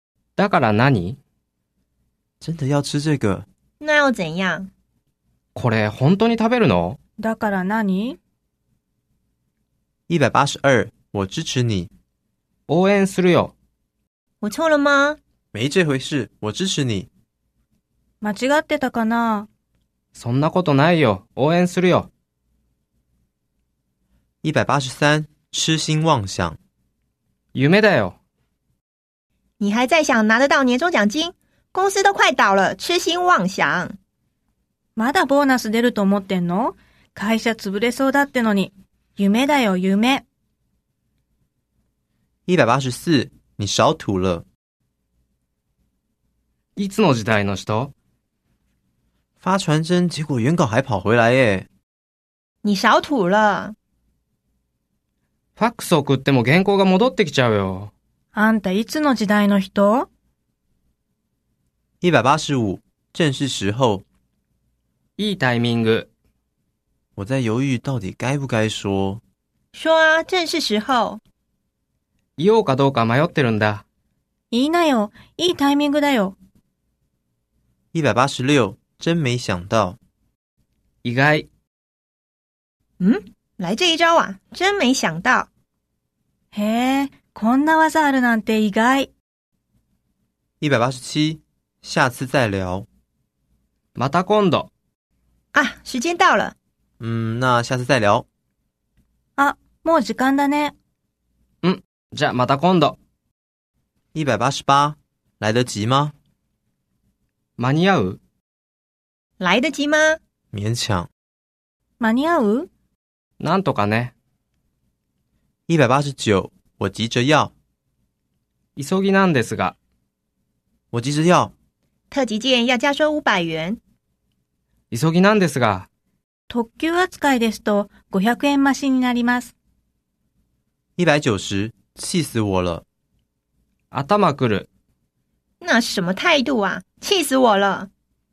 だから何真的要吃这个？那又怎样？これ本当に食べるのだから何一百八十二，我支持你。応援するよ。我错了吗？没这回事，我支持你。間違ってたかなそんなことないよ。応援するよ。一百八十三，痴心妄想。夢だよ。你还在想拿得到年终奖金？公司都快倒了，痴心妄想。まだボーナス出ると思ってんの会社潰れそうだってのに。夢だよ、夢。一百八十四，你少吐了。いつの時代の人发传真，结果原稿还跑回来耶！你少吐了。ファックス送っても原稿が戻ってきちゃうよ。あんたいつの時代の人一百八十五，正是时候。いいタイミング。我在犹豫到底该不该说。说啊，正是时候。言おうかどうか迷ってるんだ。言いなよ。いいタイミングだよ。一百八十六，真没想到。意外。嗯，来这一招啊，真没想到。へえ、こんな技あるなんて意外。一百八十七，下次再聊。また今度。啊，时间到了，嗯，那下次再聊。あ、もう時間だね。じゃあまた今度。一百八十八，来得及吗？間に合う来得及吗？勉强。間に合うなんとかね。一百八十九，我急着要，急ぎなんですが。我急着要。特急件要加收五百元。急ぎなんですが。特急扱いですと500円増しになります。一百九十，气死我了！頭くる。那是什么态度啊？气死我了！